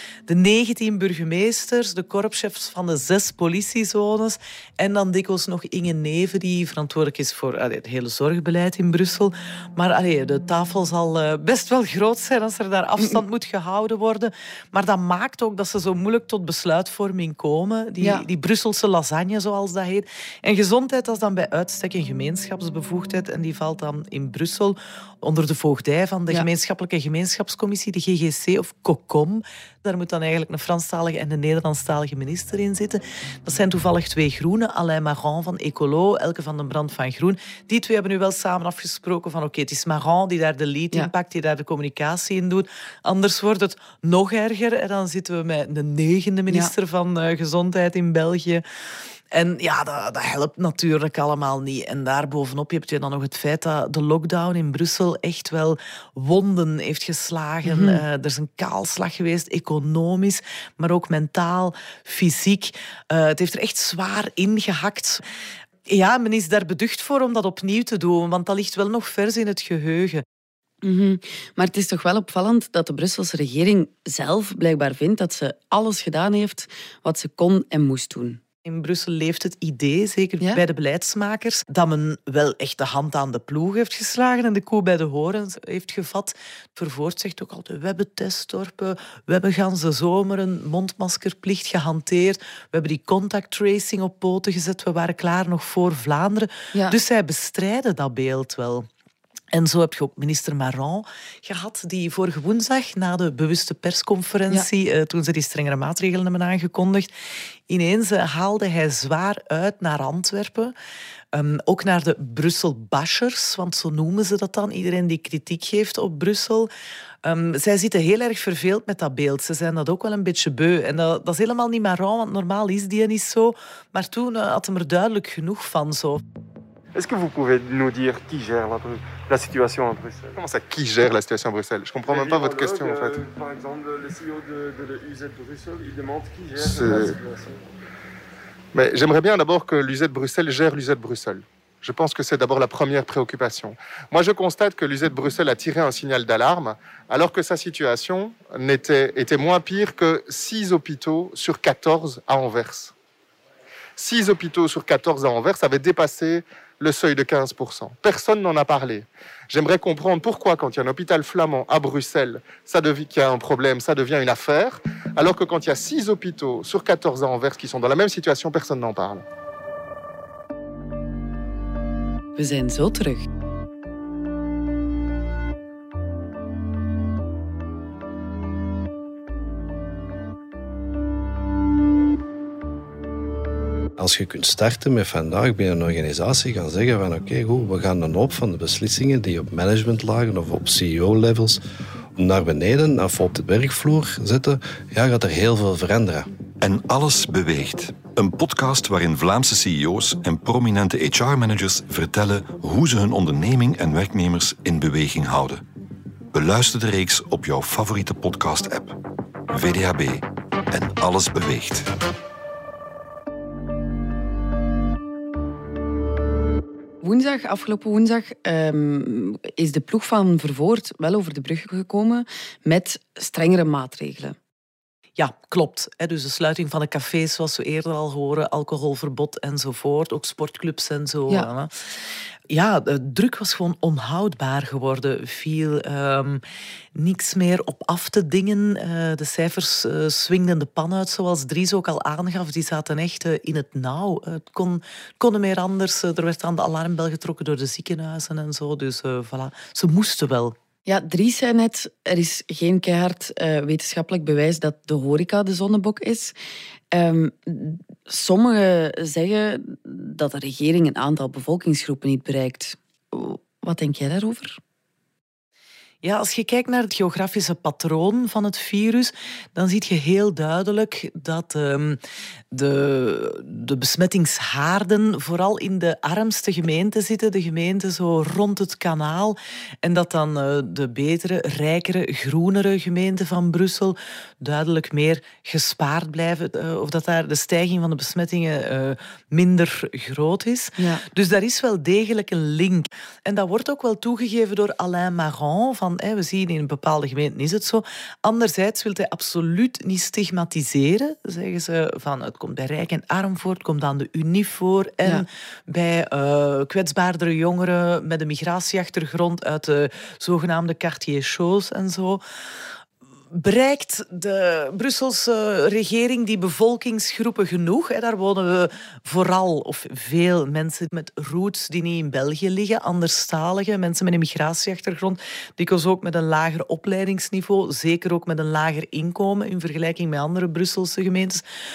De 19 burgemeesters, de korpschefs van de zes politiezones. En dan dikwijls nog Inge Neven, die verantwoordelijk is voor allee, het hele zorgbeleid in Brussel. Maar allee, de tafel zal uh, best wel groot zijn als er daar afstand moet gehouden worden. Maar dat maakt ook dat ze zo moeilijk tot besluitvorming komen. Die, ja. die Brusselse lasagne, zoals dat heet. En gezondheid dat is dan bij uitstek een gemeenschapsbevoegdheid en die valt dan in Brussel onder de voogdij van de gemeenschappelijke gemeenschapscommissie, de GGC of COCOM. Daar moet dan eigenlijk een Franstalige en een Nederlandstalige minister in zitten. Dat zijn toevallig twee groenen, Alain Marant van Ecolo, Elke van den Brand van Groen. Die twee hebben nu wel samen afgesproken van oké, het is Marant die daar de lead in pakt, die daar de communicatie in doet. Anders wordt het nog erger en dan zitten we met de negende minister van uh, Gezondheid in België. En ja, dat, dat, helpt natuurlijk allemaal niet. En daarbovenop heb je dan nog het feit dat de lockdown in Brussel echt wel wonden heeft geslagen. Mm er is een kaalslag geweest, economisch, maar ook mentaal, fysiek. Uh, het heeft er echt zwaar ingehakt. Ja, men is daar beducht voor om dat opnieuw te doen, want dat ligt wel nog vers in het geheugen. Mm -hmm. Maar het is toch wel opvallend dat de Brusselse regering zelf blijkbaar vindt dat ze alles gedaan heeft wat ze kon en moest doen. In Brussel leeft het idee, zeker bij de beleidsmakers, dat men wel echt de hand aan de ploeg heeft geslagen en de koe bij de horens heeft gevat. Vervoort zegt ook altijd, we hebben testdorpen, we hebben ganse zomer een mondmaskerplicht gehanteerd, we hebben die contact tracing op poten gezet, we waren klaar nog voor Vlaanderen. Dus zij bestrijden dat beeld wel. En zo heb je ook minister Marant gehad, die vorige woensdag na de bewuste persconferentie, eh, toen ze die strengere maatregelen hebben aangekondigd, ineens eh, haalde hij zwaar uit naar Antwerpen. Um, ook naar de Brussel-bashers, want zo noemen ze dat dan. Iedereen die kritiek geeft op Brussel. Um, zij zitten heel erg verveeld met dat beeld. Ze zijn dat ook wel een beetje beu. En dat, dat is helemaal niet Marant, want normaal is die niet zo. Maar toen uh, had hij er duidelijk genoeg van. Zo. Est-ce que vous pouvez nous dire qui gère la, la, situation à Bruxelles Comment ça, qui gère la situation à Bruxelles? Je comprends même pas votre question en fait. Euh, par exemple, le CEO de, de l'UZ Bruxelles, il demande qui gère la situation. Mais j'aimerais bien d'abord que l'UZ Bruxelles gère l'UZ Bruxelles. Je pense que c'est d'abord la première préoccupation. Moi, je constate que l'UZ Bruxelles a tiré un signal d'alarme, alors que sa situation était, était moins pire que 6 hôpitaux sur 14 à Anvers. 6 hôpitaux sur 14 à Anvers avaient dépassé le seuil de 15%. Personne n'en a parlé. J'aimerais comprendre pourquoi, quand il y a un hôpital flamand à Bruxelles, ça devient, a un problème, ça devient une affaire, alors que quand il y a 6 hôpitaux sur 14 à Anvers qui sont dans la même situation, personne n'en parle. Als je kunt starten met vandaag bij een organisatie gaan zeggen van oké, goed, we gaan een hoop van de beslissingen die op managementlagen of op CEO-levels naar beneden of op de werkvloer zetten, ja, gaat er heel veel veranderen. En alles beweegt. Een podcast waarin Vlaamse CEO's en prominente HR-managers vertellen hoe ze hun onderneming en werknemers in beweging houden. Beluister de reeks op jouw favoriete podcast-app. VDHB. En alles beweegt. Woensdag, afgelopen woensdag, um, is de ploeg van Vervoort wel over de brug gekomen met strengere maatregelen. Ja, klopt. Dus de sluiting van de cafés, zoals we eerder al horen, alcoholverbod enzovoort, ook sportclubs en zo. Ja ja, de druk was gewoon onhoudbaar geworden. Viel um, niks meer op af te dingen. Uh, de cijfers uh, swingden de pan uit, zoals Dries ook al aangaf. Die zaten echt uh, in het nauw. het kon, kon meer anders. er werd aan de alarmbel getrokken door de ziekenhuizen en zo. Dus voilà, ze moesten wel. Ja, Dries zei net, er is geen keihard wetenschappelijk bewijs dat de horeca de zonnebok is. Um, sommigen zeggen dat de regering een aantal bevolkingsgroepen niet bereikt. Wat denk jij daarover? Ja, als je kijkt naar het geografische patroon van het virus, dan zie je heel duidelijk dat um, de, de besmettingshaarden vooral in de armste gemeenten zitten, de gemeenten zo rond het kanaal. En dat dan uh, de betere, rijkere, groenere gemeenten van Brussel duidelijk meer gespaard blijven. Uh, of dat daar de stijging van de besmettingen uh, minder groot is. Ja. Dus daar is wel degelijk een link. En dat wordt ook wel toegegeven door Alain Marant van we zien in bepaalde gemeenten is het zo. Anderzijds wil hij absoluut niet stigmatiseren. Zeggen ze van het komt bij rijk en arm voor, het komt aan de UNIF voor. En bij uh, kwetsbaardere jongeren met een migratieachtergrond uit de zogenaamde quartier-shows en zo bereikt de Brusselse regering die bevolkingsgroepen genoeg? Daar wonen we vooral, of veel mensen met roots die niet in België liggen, anderstalige, mensen met een migratieachtergrond, dikwijls ook met een lager opleidingsniveau, zeker ook met een lager inkomen in vergelijking met andere Brusselse gemeentes.